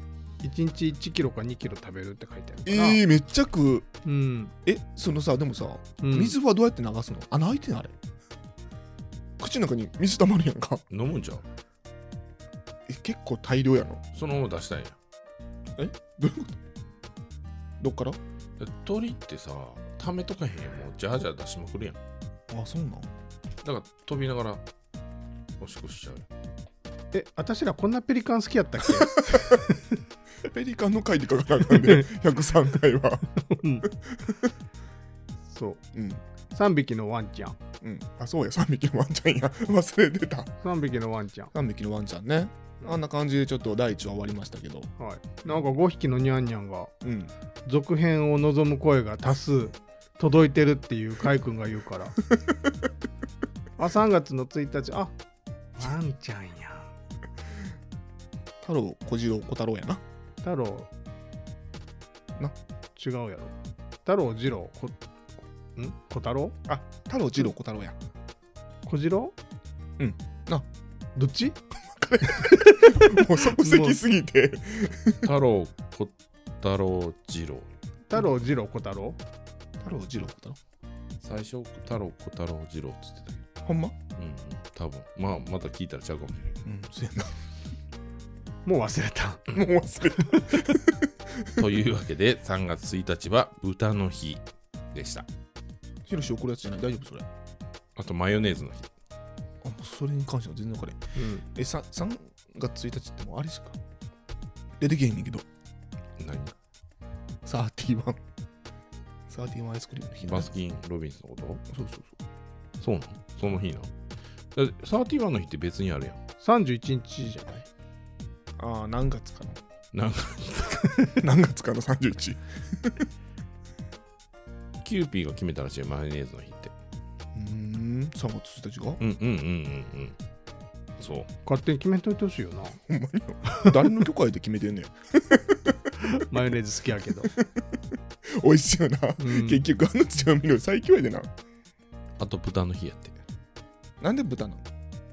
1日1キロか2キロ食べるって書いてあるかえら。ー、めっちゃ食ううん。えそのさでもさうん水はどうやって流すの穴開いてんあれ口の中に水溜まるやんか飲むんじゃんえ結構大量や のそのまま出したいんやどういうことどっから鳥ってさ溜めとかへんやんもうジャージャー出しまくるやんだあそうなんから飛びながらおしっこしちゃうえ、私らこんなペリカン好きやったっけペリカンの回で書かなあかん で103回はそううん3匹のワンちゃんうんあそうや3匹のワンちゃ んや忘れてた3匹のワンちゃん3匹のワンちゃんねあんな感じでちょっと第1話終わりましたけどはいなんか5匹のニャンニャンがうん続編を望む声が多数届いてるっていうカイ君が言うからあ3月の1日あワンちゃんや太郎小次郎小太郎やな太郎な違うやろ太郎次郎こん小太郎あ太郎次郎小太郎や小次郎うんなどっちもう即席すぎて太郎小太郎次郎太郎次郎小太郎太郎次郎小太郎最初太郎小太郎次郎っつってたけほんまどうんうん多分まあまた聞いたらちゃうかもしれないうんそうやな もう忘れたもう忘れた。というわけで3月1日は豚の日でしたヒロシ怒るやつじゃない大丈夫それ。あ、あとマヨネーズの日もうそれに関しては全然わかれん。うんえ、さ 3, 月1日ってもうあれしか出てけへんねんけど。何サーティワン。サーティワンアイスクリームの日なバスキン・ロビンスのことそうそうそ。そうなのその日なのだってサーティワンの日って別にあるやん31日じゃないうああ、何月かな。なんか 何月かな、31。キューピーが決めたらしいよマヨネーズの日ってうーん、3月1日がうんうんうんうんうんそう勝手に決めといてほしいよ なほんまに 誰の許可で決めてんねん。 マヨネーズ好きや けど、美味しいよな。うん結局、あの強みの最強やでな。あと豚の日やってなんで豚なの